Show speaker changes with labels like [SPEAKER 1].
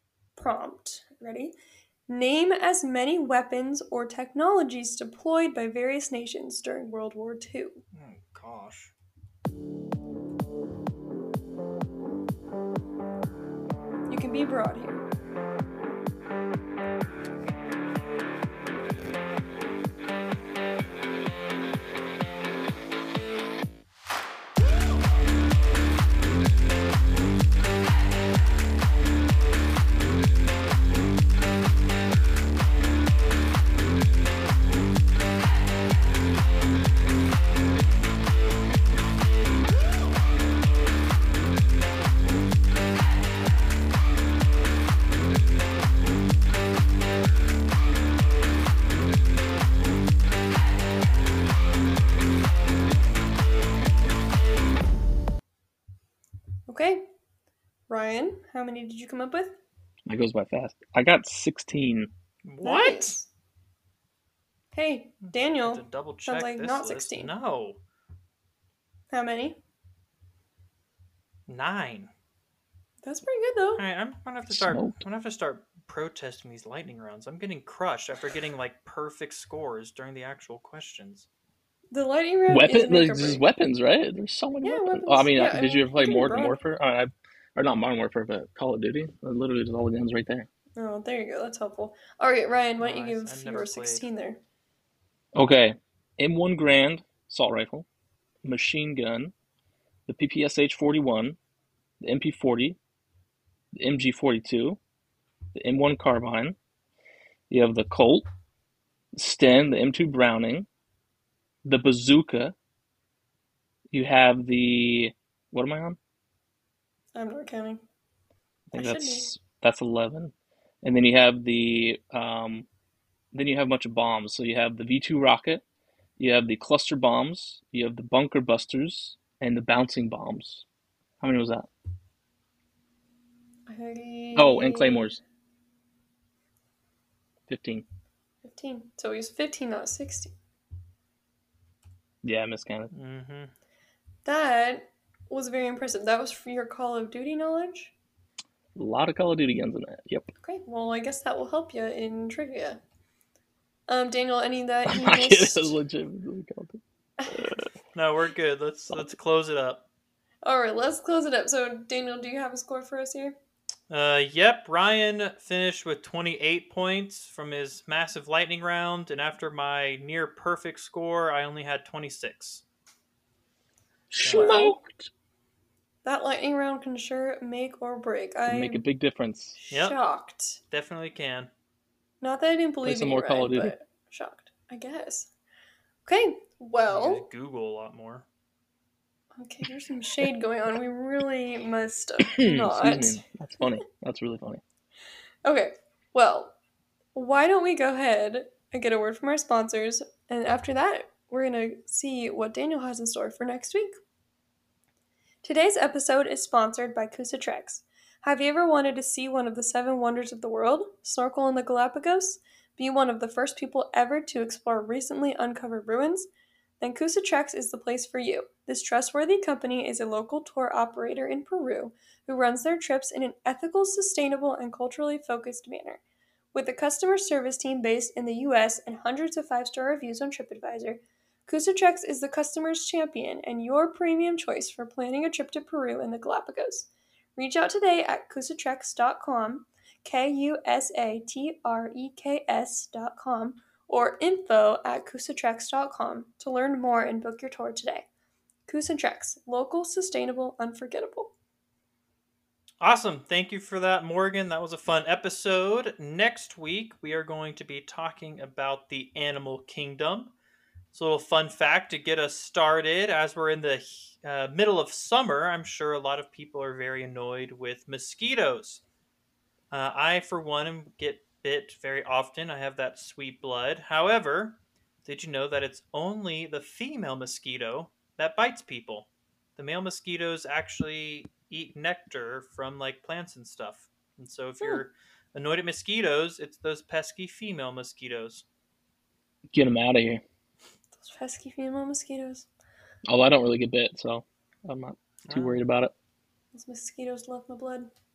[SPEAKER 1] prompt. Ready? Name as many weapons or technologies deployed by various nations during World War II.
[SPEAKER 2] Oh gosh.
[SPEAKER 1] You can be broad here. Okay. Ryan, how many did you come up with?
[SPEAKER 3] That goes by fast. I got sixteen.
[SPEAKER 2] What?
[SPEAKER 1] Nice. Hey,
[SPEAKER 2] I have
[SPEAKER 1] Daniel,
[SPEAKER 2] to double check
[SPEAKER 1] Oh, like
[SPEAKER 2] this
[SPEAKER 1] not
[SPEAKER 2] list.
[SPEAKER 1] 16.
[SPEAKER 2] No,
[SPEAKER 1] how many?
[SPEAKER 2] nine.
[SPEAKER 1] That's pretty good though.
[SPEAKER 2] All right, I'm gonna have to start.
[SPEAKER 3] Smoked.
[SPEAKER 2] I'm gonna have to start protesting these lightning rounds. I'm getting crushed after getting like perfect scores during the actual questions.
[SPEAKER 1] The lightning round is a
[SPEAKER 3] Weapon.
[SPEAKER 1] make or
[SPEAKER 3] There's just
[SPEAKER 1] break.
[SPEAKER 3] weapons, right? There's so many
[SPEAKER 1] Yeah,
[SPEAKER 3] weapons.
[SPEAKER 1] weapons.
[SPEAKER 3] Oh, I mean,
[SPEAKER 1] Yeah,
[SPEAKER 3] did
[SPEAKER 1] I mean,
[SPEAKER 3] you ever play
[SPEAKER 1] pretty
[SPEAKER 3] Modern
[SPEAKER 1] broad.
[SPEAKER 3] Warfare? Uh, I, or not Modern Warfare, but Call of Duty. Uh, Literally, just all the guns right there.
[SPEAKER 1] Oh, there you go. That's helpful. All right, Ryan, why don't you
[SPEAKER 2] Nice.
[SPEAKER 1] give
[SPEAKER 2] I've never
[SPEAKER 1] your
[SPEAKER 2] played.
[SPEAKER 1] 16 there?
[SPEAKER 3] Okay, M1 Grand assault rifle, machine gun, the PPSH 41, the MP40, the MG42, the M1 carbine. You have the Colt, Sten, the M2 Browning, the bazooka. You have the what am I on?
[SPEAKER 1] I'm not counting.
[SPEAKER 3] I think
[SPEAKER 1] I should
[SPEAKER 3] that's that's 11. And then you have the um then you have a bunch of bombs. So you have the V2 rocket, you have the cluster bombs, you have the bunker busters and the bouncing bombs. How many was that? Oh, and claymores. 15.
[SPEAKER 1] 15. So he was 15, not 16.
[SPEAKER 3] Yeah, I miscounted.
[SPEAKER 2] Mm-hmm.
[SPEAKER 1] That was very impressive. That was for your Call of Duty knowledge?
[SPEAKER 3] A lot of Call of Duty guns in that. Yep.
[SPEAKER 1] Great. Well, I guess that will help you in trivia. Um, Daniel, any that you
[SPEAKER 3] I
[SPEAKER 1] missed?
[SPEAKER 3] legitimately Call of Duty.
[SPEAKER 2] No, we're good. Let's let's close it up.
[SPEAKER 1] All right, let's close it up. So, Daniel, do you have a score for us here?
[SPEAKER 2] Uh, yep, Ryan finished with 28 points from his massive lightning round, and after my near perfect score, I only had 26.
[SPEAKER 3] Smoked.
[SPEAKER 1] That lightning round can sure make or break.
[SPEAKER 3] Can
[SPEAKER 1] I'm
[SPEAKER 3] Make a big difference.
[SPEAKER 2] Yep.
[SPEAKER 1] shocked.
[SPEAKER 2] Definitely can.
[SPEAKER 1] Not that I didn't believe
[SPEAKER 3] some
[SPEAKER 1] in
[SPEAKER 3] more
[SPEAKER 1] you,
[SPEAKER 3] Call
[SPEAKER 1] Ryan,
[SPEAKER 3] of Duty.
[SPEAKER 1] but shocked, I guess. Okay, well,
[SPEAKER 2] You Google a lot more.
[SPEAKER 1] okay, there's some shade going on. We really must
[SPEAKER 3] Excuse
[SPEAKER 1] not.
[SPEAKER 3] me. That's funny. That's really funny.
[SPEAKER 1] Okay, well, why don't we go ahead and get a word from our sponsors, and after that, we're going to see what Daniel has in store for next week. Today's episode is sponsored by Kusa Treks. Have you ever wanted to see one of the seven wonders of the world, snorkel in the Galapagos, be one of the first people ever to explore recently uncovered ruins? Then Kusa Treks is the place for you. This trustworthy company is a local tour operator in Peru who runs their trips in an ethical, sustainable, and culturally focused manner. With a customer service team based in the US and hundreds of five star reviews on TripAdvisor, Kusatrex is the customer's champion and your premium choice for planning a trip to Peru and the Galapagos. Reach out today at kusatrex.com, K U S A T R E K S.com, or info at kusatrex.com to learn more and book your tour today. Kusatrex, local, sustainable, unforgettable.
[SPEAKER 2] Awesome. Thank you for that, Morgan. That was a fun episode. Next week, we are going to be talking about the animal kingdom. It's a little fun fact to get us started. As we're in the uh, middle of summer, I'm sure a lot of people are very annoyed with mosquitoes. Uh, I, for one, am- get bit very often. I have that sweet blood. However, did you know that it's only the female mosquito that bites people? the male mosquitoes actually eat nectar from like plants and stuff. And so if
[SPEAKER 1] Hmm.
[SPEAKER 2] you're annoyed at mosquitoes, it's those pesky female mosquitoes.
[SPEAKER 3] Get them out of here.
[SPEAKER 1] Those pesky female mosquitoes.
[SPEAKER 3] Although I don't really get bit, so I'm not too
[SPEAKER 2] Ah.
[SPEAKER 3] worried about it.
[SPEAKER 1] Those mosquitoes love my blood.